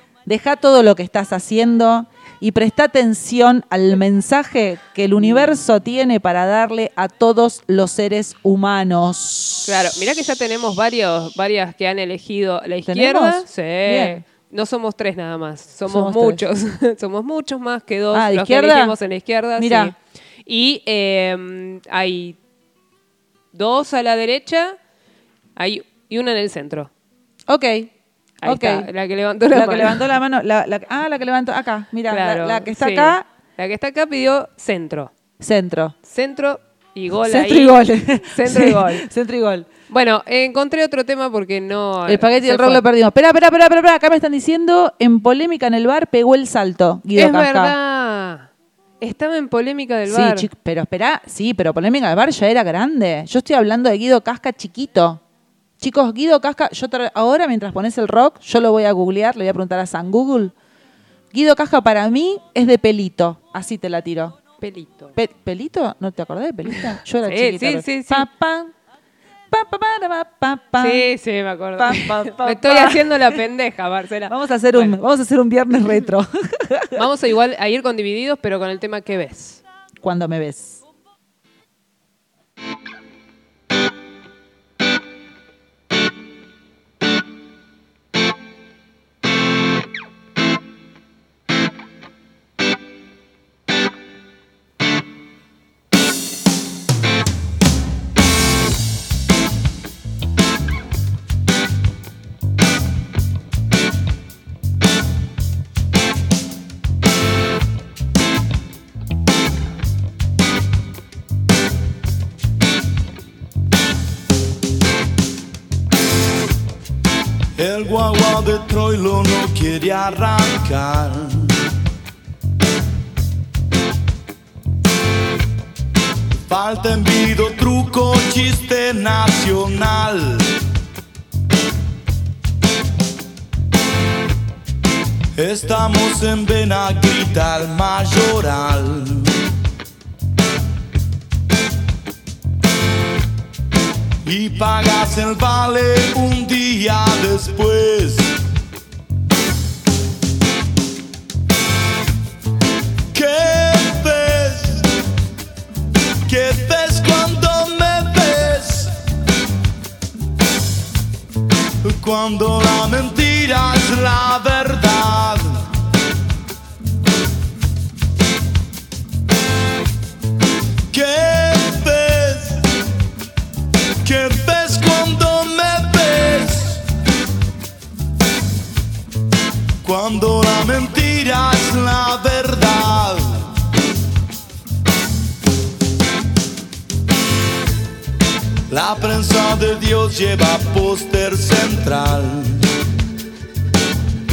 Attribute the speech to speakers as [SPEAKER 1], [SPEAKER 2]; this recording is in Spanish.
[SPEAKER 1] deja todo lo que estás haciendo y presta atención al mensaje que el universo tiene para darle a todos los seres humanos.
[SPEAKER 2] Claro, mirá que ya tenemos varios, varias que han elegido la izquierda.
[SPEAKER 1] ¿Tenemos?
[SPEAKER 2] Sí.
[SPEAKER 1] Bien.
[SPEAKER 2] No somos tres nada más, somos,
[SPEAKER 1] Somos
[SPEAKER 2] muchos. somos muchos más que dos
[SPEAKER 1] Ah, ¿de
[SPEAKER 2] los que
[SPEAKER 1] izquierda?
[SPEAKER 2] elegimos en la izquierda.
[SPEAKER 1] Mirá.
[SPEAKER 2] sí. Y eh, hay dos a la derecha hay, y una en el centro.
[SPEAKER 1] Ok.
[SPEAKER 2] Ahí está, la que levantó la,
[SPEAKER 1] La
[SPEAKER 2] mano.
[SPEAKER 1] que levantó la mano. la- la- ah, la que levantó acá. Mira, la-
[SPEAKER 2] Claro,
[SPEAKER 1] la, que está
[SPEAKER 2] sí.
[SPEAKER 1] acá,
[SPEAKER 2] La que está acá pidió centro.
[SPEAKER 1] centro.
[SPEAKER 2] Centro y gol
[SPEAKER 1] Centro
[SPEAKER 2] ahí.
[SPEAKER 1] y gol.
[SPEAKER 2] Centro
[SPEAKER 1] Sí,
[SPEAKER 2] y gol.
[SPEAKER 1] Centro y gol.
[SPEAKER 2] Bueno, encontré otro tema porque no.
[SPEAKER 1] El espagueti
[SPEAKER 2] se
[SPEAKER 1] del rock lo perdimos. Espera, espera, espera, espera. Acá me están diciendo, en polémica en el bar pegó el salto, Guido
[SPEAKER 2] Es
[SPEAKER 1] Casca.
[SPEAKER 2] verdad. Estaba en polémica del
[SPEAKER 1] Sí,
[SPEAKER 2] bar.
[SPEAKER 1] chic- pero espera, sí, pero polémica del bar ya era grande. Yo estoy hablando de Guido Casca chiquito. Chicos, Guido Casca, yo ahora mientras pones el rock, yo lo voy a googlear, le voy a preguntar a San Google. Guido Casca para mí es de pelito, así te la tiro.
[SPEAKER 2] Pelito.
[SPEAKER 1] Pe- ¿Pelito? ¿No te acordás de pelito? Yo era
[SPEAKER 2] Sí,
[SPEAKER 1] chiquita.
[SPEAKER 2] sí,
[SPEAKER 1] pero-
[SPEAKER 2] sí, sí.
[SPEAKER 1] Pa, pa, pa.
[SPEAKER 2] Sí, sí, me acuerdo. Me estoy haciendo la pendeja, Marcela.
[SPEAKER 1] Vamos a hacer un, vamos a hacer un viernes retro.
[SPEAKER 2] Vamos a igual a ir con divididos, pero con el tema que ves.
[SPEAKER 1] Cuando me ves.
[SPEAKER 3] El guagua de Troilo no quiere arrancar. Falta envido, truco, chiste nacional. Estamos en Benaguita, el mayoral. Y pagas el vale un día después. ¿Qué ves? ¿Qué ves cuando me ves? Cuando la mentira es la verdad. Cuando la mentira es la verdad. La prensa de Dios lleva póster central.